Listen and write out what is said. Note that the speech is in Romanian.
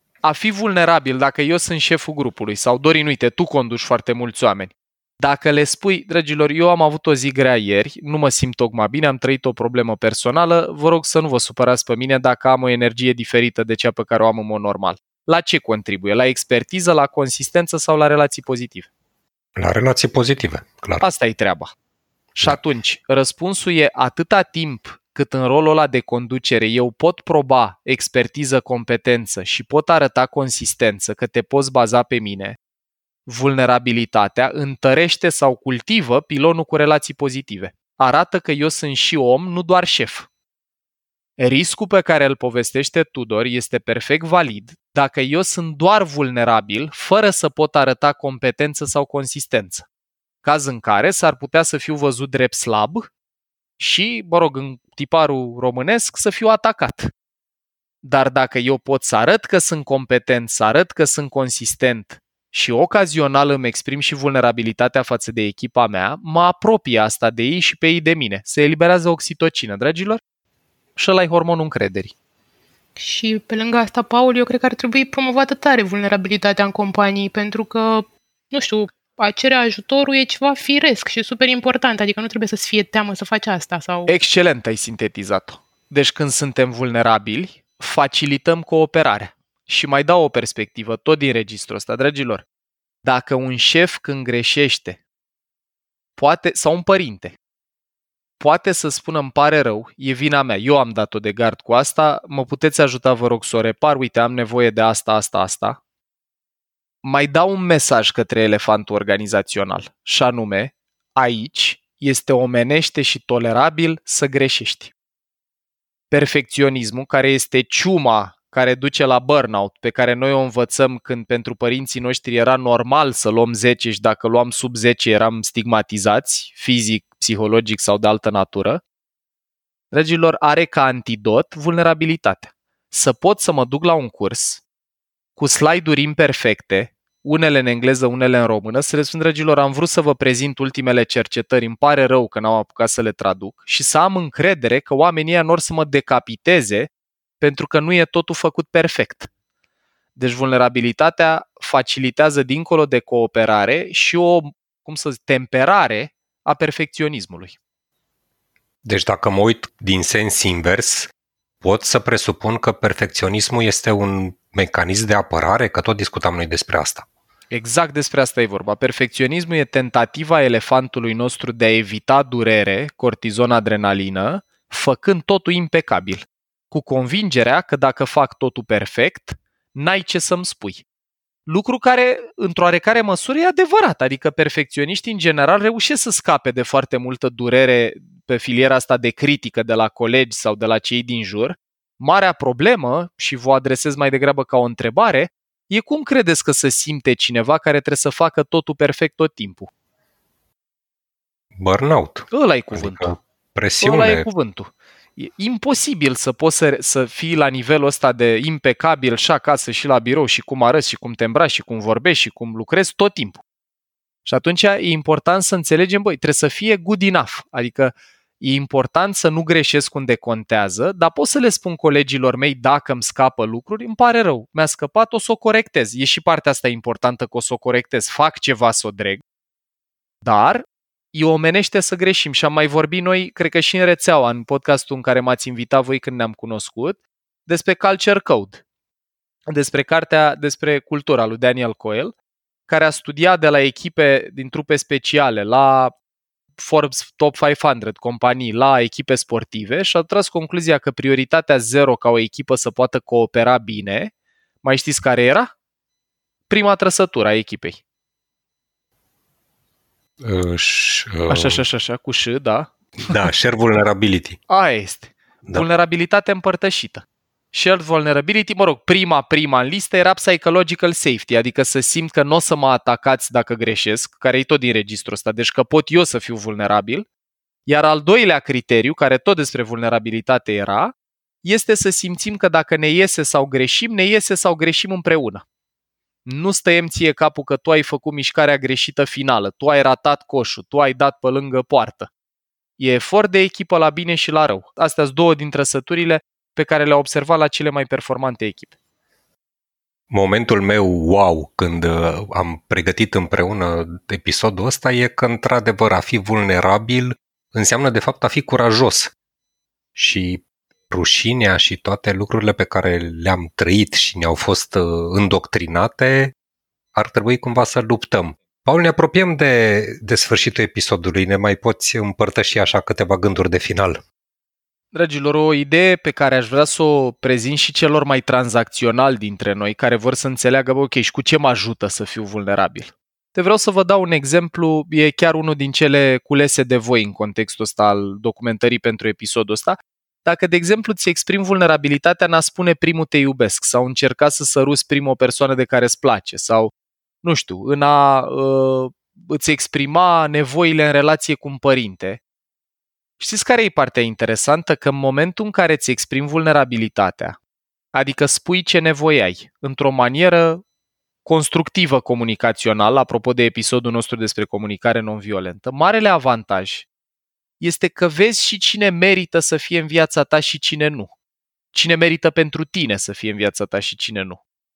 A fi vulnerabil dacă eu sunt șeful grupului sau Dorin, uite, tu conduci foarte mulți oameni. Dacă le spui, dragilor, eu am avut o zi grea ieri, nu mă simt tocmai bine, am trăit o problemă personală, vă rog să nu vă supărați pe mine dacă am o energie diferită de cea pe care o am în mod normal. La ce contribuie? La expertiză, la consistență sau la relații pozitive? La relații pozitive, clar. Asta e treaba. Și atunci, răspunsul e atâta timp cât în rolul ăla de conducere eu pot proba expertiză, competență și pot arăta consistență, că te poți baza pe mine, vulnerabilitatea întărește sau cultivă pilonul cu relații pozitive. Arată că eu sunt și om, nu doar șef. Riscul pe care îl povestește Tudor este perfect valid dacă eu sunt doar vulnerabil, fără să pot arăta competență sau consistență. Caz în care s-ar putea să fiu văzut drept slab și, mă rog, în tiparul românesc, să fiu atacat. Dar dacă eu pot să arăt că sunt competent, să arăt că sunt consistent și ocazional îmi exprim și vulnerabilitatea față de echipa mea, mă apropie asta de ei și pe ei de mine. Se eliberează oxitocină, dragilor, și ăla e hormonul încrederii. Și pe lângă asta, Paul, eu cred că ar trebui promovată tare vulnerabilitatea în companii, pentru că, nu știu, a cere ajutorul e ceva firesc și super important, adică nu trebuie să-ți fie teamă să faci asta. sau. Excelent ai sintetizat-o. Deci când suntem vulnerabili, facilităm cooperarea. Și mai dau o perspectivă tot din registrul ăsta, dragilor. Dacă un șef când greșește, poate, sau un părinte, poate să spună îmi pare rău, e vina mea, eu am dat-o de gard cu asta, mă puteți ajuta, vă rog, să o repar, uite, am nevoie de asta, asta, asta. Mai dau un mesaj către elefantul organizațional, și anume, aici este omenește și tolerabil să greșești. Perfecționismul, care este ciuma care duce la burnout, pe care noi o învățăm când pentru părinții noștri era normal să luăm 10 și dacă luam sub 10 eram stigmatizați, fizic, psihologic sau de altă natură, dragilor, are ca antidot vulnerabilitatea. Să pot să mă duc la un curs cu slide-uri imperfecte, unele în engleză, unele în română, să le spun, dragilor, am vrut să vă prezint ultimele cercetări, îmi pare rău că n-am apucat să le traduc. Și să am încredere că oamenii ăia nu or să mă decapiteze pentru că nu e totul făcut perfect. Deci vulnerabilitatea facilitează dincolo de cooperare și o, cum să zic, temperare a perfecționismului. Deci dacă mă uit din sens invers, pot să presupun că perfecționismul este un mecanism de apărare, că tot discutam noi despre asta. Exact despre asta e vorba. Perfecționismul e tentativa elefantului nostru de a evita durere, cortizon, adrenalină, făcând totul impecabil cu convingerea că dacă fac totul perfect, n-ai ce să-mi spui. Lucru care, într-o oarecare măsură, e adevărat, adică perfecționiștii în general reușesc să scape de foarte multă durere pe filiera asta de critică de la colegi sau de la cei din jur. Marea problemă, și vă adresez mai degrabă ca o întrebare, e cum credeți că se simte cineva care trebuie să facă totul perfect tot timpul? Burnout. Ăla e cuvântul. Adică presiune. Ăla e cuvântul. E imposibil să poți să, să fii la nivelul ăsta de impecabil și acasă și la birou și cum arăți și cum te îmbraci și cum vorbești și cum lucrezi tot timpul. Și atunci e important să înțelegem, băi, trebuie să fie good enough, adică e important să nu greșesc unde contează, dar pot să le spun colegilor mei dacă îmi scapă lucruri, îmi pare rău, mi-a scăpat, o să o corectez. E și partea asta importantă că o să o corectez, fac ceva să o dreg, dar e omenește să greșim și am mai vorbit noi, cred că și în rețeaua, în podcastul în care m-ați invitat voi când ne-am cunoscut, despre Culture Code, despre cartea despre cultura lui Daniel Coyle, care a studiat de la echipe din trupe speciale la Forbes Top 500 companii la echipe sportive și a tras concluzia că prioritatea zero ca o echipă să poată coopera bine, mai știți care era? Prima trăsătură a echipei. Sh, uh, așa, așa, așa, așa, cu ș, da. Da, share vulnerability. Aia este. Da. Vulnerabilitate împărtășită. Shared vulnerability, mă rog, prima, prima în listă era psychological safety, adică să simt că nu o să mă atacați dacă greșesc, care e tot din registrul ăsta, deci că pot eu să fiu vulnerabil. Iar al doilea criteriu, care tot despre vulnerabilitate era, este să simțim că dacă ne iese sau greșim, ne iese sau greșim împreună. Nu stăiem ție capul că tu ai făcut mișcarea greșită finală, tu ai ratat coșul, tu ai dat pe lângă poartă. E efort de echipă la bine și la rău. Astea sunt două din trăsăturile pe care le-a observat la cele mai performante echipe. Momentul meu wow când uh, am pregătit împreună episodul ăsta e că într-adevăr a fi vulnerabil înseamnă de fapt a fi curajos. Și rușinea și toate lucrurile pe care le-am trăit și ne-au fost uh, îndoctrinate, ar trebui cumva să luptăm. Paul, ne apropiem de, de sfârșitul episodului. Ne mai poți împărtăși așa câteva gânduri de final? Dragilor, o idee pe care aș vrea să o prezint și celor mai tranzacționali dintre noi, care vor să înțeleagă, bă, ok, și cu ce mă ajută să fiu vulnerabil? Te vreau să vă dau un exemplu, e chiar unul din cele culese de voi în contextul ăsta al documentării pentru episodul ăsta. Dacă, de exemplu, ți exprimi vulnerabilitatea în a spune primul te iubesc sau încerca să săruți primul o persoană de care îți place sau, nu știu, în a uh, îți exprima nevoile în relație cu un părinte, Știți care e partea interesantă? Că în momentul în care îți exprimi vulnerabilitatea, adică spui ce nevoie ai, într-o manieră constructivă comunicațională, apropo de episodul nostru despre comunicare non-violentă, marele avantaj este că vezi și cine merită să fie în viața ta și cine nu. Cine merită pentru tine să fie în viața ta și cine nu.